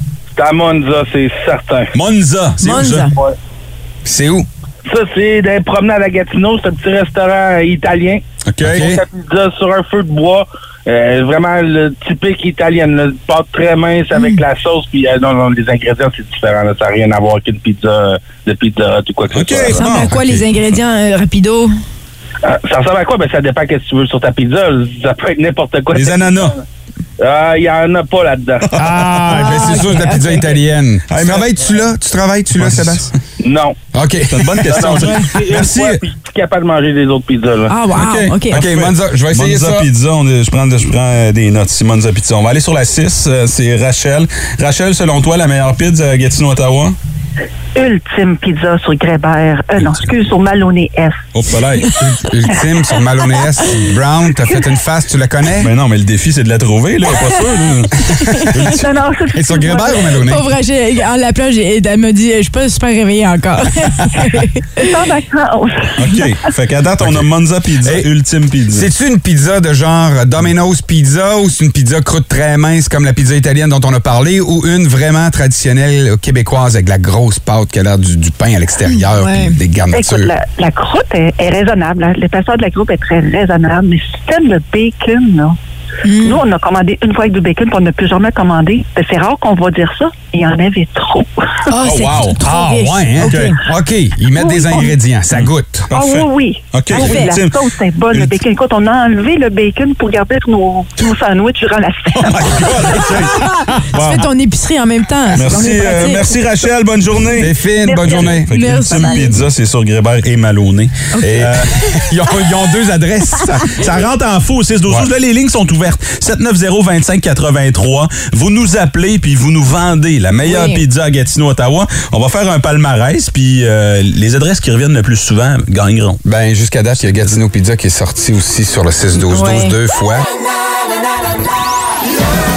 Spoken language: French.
C'est à Monza, c'est certain. Monza. C'est où ça? Monza. C'est où? Ça, c'est des promenades à Gatineau, c'est un petit restaurant euh, italien. OK. Ils font la pizza sur un feu de bois. euh, vraiment le typique italienne, le pâte très mince avec Hmm. la sauce, puis euh, non, non, les ingrédients c'est différent, là, ça n'a rien à voir qu'une pizza euh, de pizza hut ou quoi que OK. ce soit. là. Ça ressemble à Ah, quoi ok. les ingrédients euh, rapido? Ah, ça ressemble à quoi? Ben ça dépend qu'est-ce que tu veux sur ta pizza, ça peut être n'importe quoi. Les ananas. Ah, il y en a pas là-dedans. Ah, ben c'est sûr de la pizza italienne. Hey, tu mais- travailles-tu là? Tu travailles-tu là, Ouais, c'est Sébastien? non. OK. Ah, C'est une bonne question. Non, non, ça. c'est une Merci. fois, puis je suis capable de manger des autres pizzas là. Ah, wow, OK. OK, Monza, je vais essayer Monza ça. Pizza, on est- je prends, je prends euh, des notes ici, Monza Pizza. On va aller sur la 6, euh, c'est Rachel. Rachel, selon toi, la meilleure pizza à Gatineau, Ottawa? Ultime pizza sur Grébert. Euh, non, excuse, sur Maloney F. Oh, là. Ultime sur Maloney S. Brown, t'as fait une face, tu la connais? Mais non, mais le défi, c'est de la trouver, là, pas sûr. là. non, non, ça, Et sur Grébert ou Maloney? Pauvre Rachel, en l'appelant, j'ai- elle me dit, je suis pas super réveillée encore. c'est sans vacances. OK. Fait qu'à date, on a Monza Pizza, Hey. Ultime Pizza. C'est-tu une pizza de genre Domino's Pizza ou c'est une pizza croûte très mince comme la pizza italienne dont on a parlé ou une vraiment traditionnelle québécoise avec de la grosse pâte qui a l'air du, du pain à l'extérieur Ouais. puis des Écoute, garnitures? la, la croûte est, est raisonnable. hein. L'épaisseur de la croûte est très raisonnable, mais si t'aimes le bacon, là, nous, on a commandé une fois avec du bacon, puis on n'a plus jamais commandé. Ben, C'est rare qu'on va dire ça. Il y en avait trop. Ah, Oh, c'est wow! trop Ah, riche. ouais, hein? OK. OK. Ils mettent des ingrédients, ça goûte. Ah Mm. Parfait. oui, oui. OK, Ah oui, la ultime. sauce est bonne, le bacon. Écoute, on a enlevé le bacon pour garder nos, nos sandwichs durant la semaine. Tu fais ton épicerie en même temps. c'est donc Merci, bien euh, pratique. merci Rachel. Bonne journée. C'est fine, bonne journée. Fait que Merci. Ultime Pizza, c'est sur Grébert et Maloney. Et, euh, Ils ont, ils ont deux adresses. ça, ça rentre en faux au 6 12 12. Là, les lignes sont ouvertes. 790-2583. Vous nous appelez puis vous nous vendez la meilleure Oui. pizza à Gatineau, Ottawa. On va faire un palmarès puis euh, les adresses qui reviennent le plus souvent gagneront. Ben, jusqu'à date, il y a Gatineau Pizza qui est sorti aussi sur le 6-12-12 Ouais. deux fois.